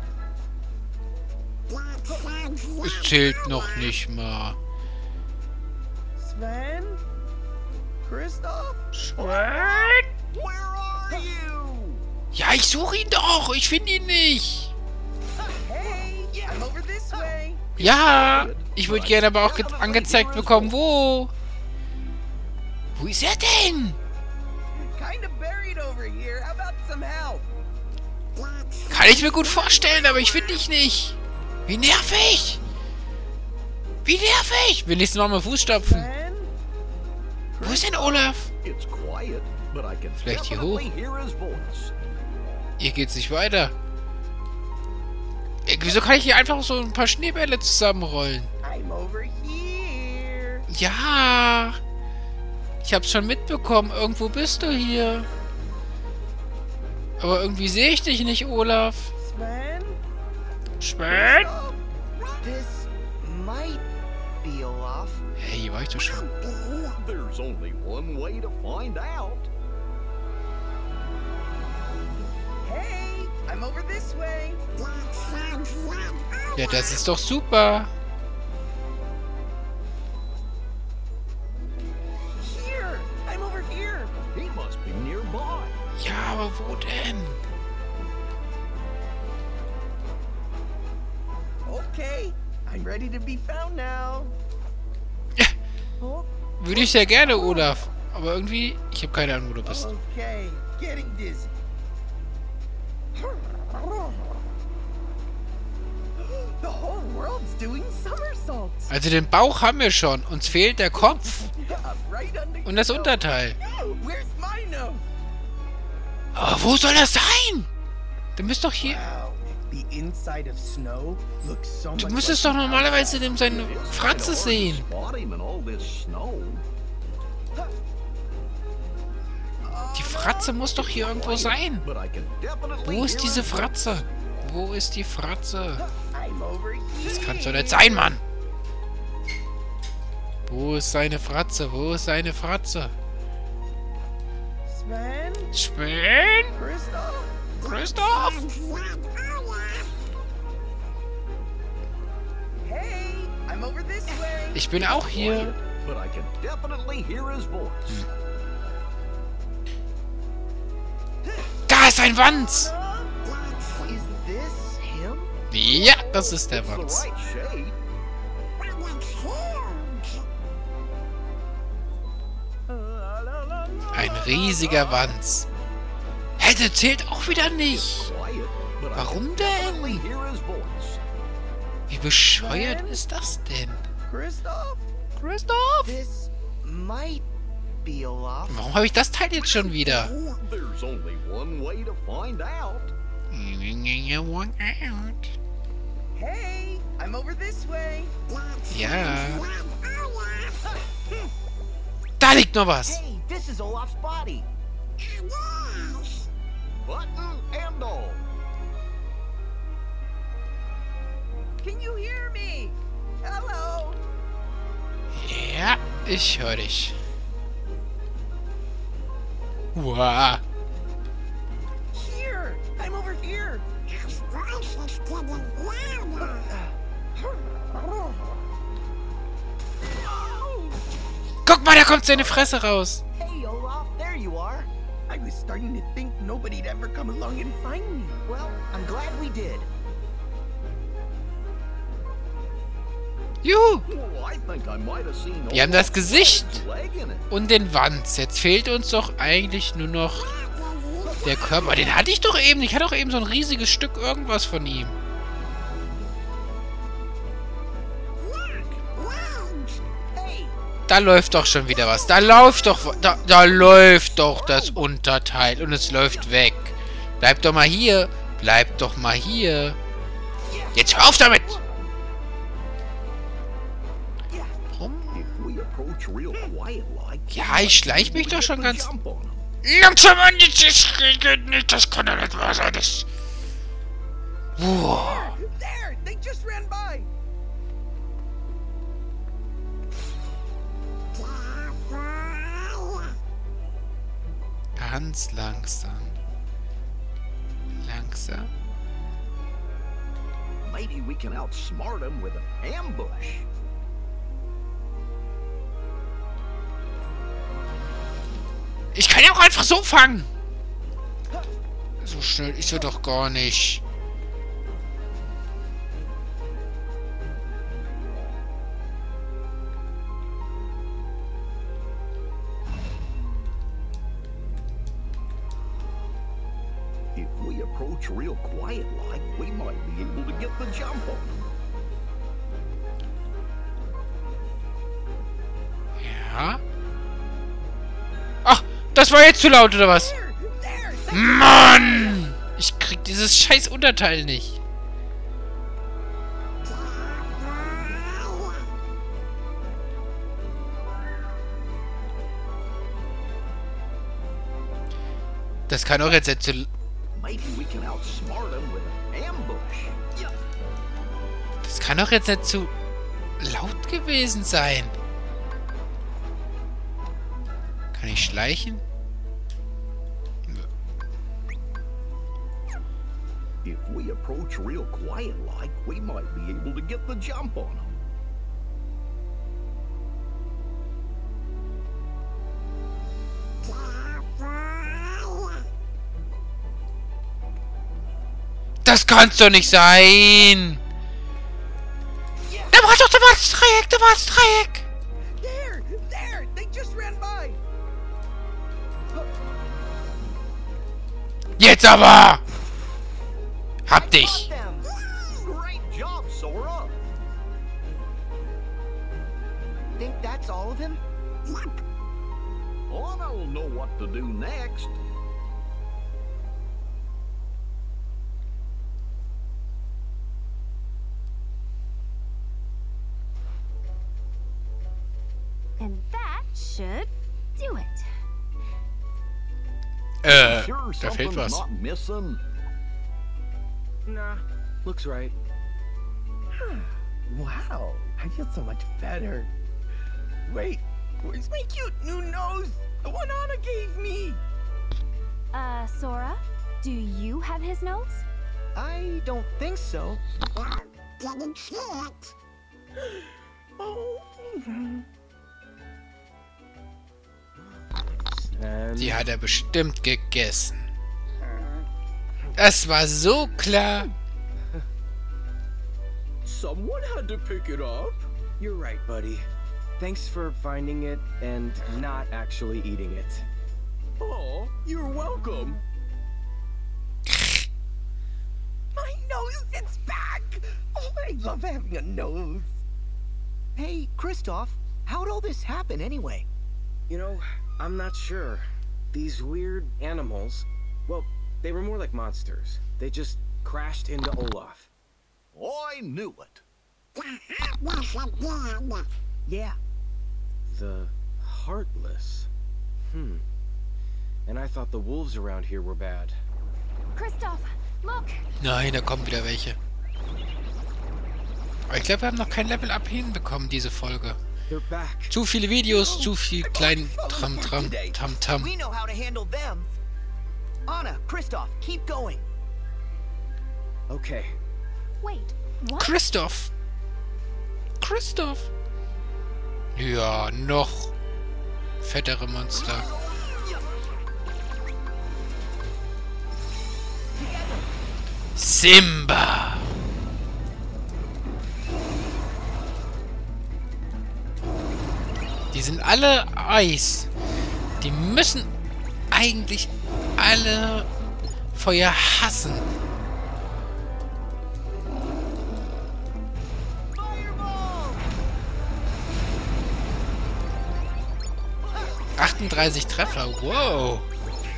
Es zählt noch nicht mal. Sven? Christoph? Where are you? Ja, ich suche ihn doch. Ich finde ihn nicht. Hey, I'm over this way. Ja, ich würde gerne aber auch ge- angezeigt bekommen, wo. Wo ist er denn? Kann ich mir gut vorstellen, aber ich finde dich nicht. Wie nervig. Wie nervig. Wenigstens noch mal Fußstapfen. Wo ist denn Olaf? Vielleicht hier hoch? Hier geht's nicht weiter. Ey, wieso kann ich hier einfach so ein paar Schneebälle zusammenrollen? Ja. Ich hab's schon mitbekommen. Irgendwo bist du hier. Aber irgendwie sehe ich dich nicht, Olaf. Sven? Sven? This might be Olaf. Hey, hier war ich doch schon. There's only one way to find out. Hey, I'm over this way. Ja, das ist doch super. Here, I'm over here. He must be nearby. Ja, aber wo denn? Okay, I'm ready to be found now. Oh, Würde ich sehr gerne, Olaf. Aber irgendwie, ich habe keine Ahnung, wo du bist. okay, getting dizzy. Also den Bauch haben wir schon. Uns fehlt der Kopf und das Unterteil. Aber wo soll das sein? Du müsst doch hier... Wow, Du müsstest doch normalerweise dem seine Fratze sehen. Die Fratze muss doch hier irgendwo sein. Wo ist diese. Fratze? Wo ist die Fratze? Das kann's doch nicht sein, Mann. Wo ist seine Fratze? Wo ist seine Fratze? Sven? Sven? Christoph? Christoph? Ich bin auch hier. Da ist ein Wanz. Ja, das ist der Wanz. Ein riesiger Wanz. Hä, der zählt auch wieder nicht. Warum denn? Bescheuert ist das denn? Christoph? Christoph? This might be Olaf. Warum habe ich das Teil jetzt schon wieder? There's only one way to find out. Hey, I'm over this way. Ja. Da liegt noch was. Hey, this is Olaf's body. Button and all. Can you hear me? Hello? Ja, ich höre dich. Wow. Here, I'm over here. Guck mal, da kommt seine Fresse raus. Hey, Olaf, there you are. I was starting to think nobody'd ever come along and find me. Well, I'm glad we did. Juhu. Oh, Wir haben das Gesicht und den Wanz. Jetzt fehlt uns doch eigentlich nur noch der Körper. Den hatte ich doch eben. Ich hatte doch eben so ein riesiges Stück irgendwas von ihm. Da läuft doch schon wieder was. Da läuft doch... Da, da läuft doch das Unterteil. Und es läuft weg. Bleib doch mal hier. Bleib doch mal hier. Jetzt hör auf damit! Ja, ich schleich mich doch schon ganz... 'em. Langsam an, das geht nicht. Das kann doch nicht wahr sein. Das... By! Ganz langsam. Langsam. Maybe we can outsmart them with an ambush. Ich kann ja auch einfach so fangen. So schnell ist er doch gar nicht. If we approach real quiet like, we might be able to get the jump on. Ja. Ach, das war jetzt zu laut, oder was? Mann! Ich krieg dieses scheiß Unterteil nicht. Das kann auch jetzt nicht zu... Das kann doch jetzt nicht zu laut gewesen sein. Kann ich schleichen? If we approach real quiet like, we might be able to get the jump on 'em. Das kann's doch nicht sein! Da war doch, da war das Dreieck, da war das Dreieck! Jetzt aber! Hab dich! them. Great job, Sora! Think that's all of him? I don't know what to do next. And that should do it. Äh, sure da fehlt something's was. not missing? Nah, looks right. Wow! I feel so much better. Wait, where's my cute new nose? The one Anna gave me! Uh, Sora, do you have his nose? I don't think so. Oh, And Die hat er bestimmt gegessen. Das war so klar. someone had to pick it up. You're right, buddy. Thanks for finding it and not actually eating it. Oh, you're welcome. my nose, it's back! Oh, I love having a nose. Hey, Kristoff, how'd all this happen anyway? You know, I'm not sure. These weird animals, well, they were more like monsters. They just crashed into Olaf. I knew it. Yeah, The Heartless. Hmm. And I thought the wolves around here were bad. Kristoff, look! Nein, da kommen wieder welche. Aber ich glaube, wir haben noch kein Level-Up hinbekommen, diese Folge. Zu viele Videos, zu viel klein Tram-Tram, Tam-Tam. we know how to handle them. Anna, Kristoff, keep going. Okay. Wait, what? Christoph! Christoph! Ja, noch. fettere Monster. Simba! Die sind alle Eis. Die müssen eigentlich alle Feuer hassen. ...38 Treffer, wow!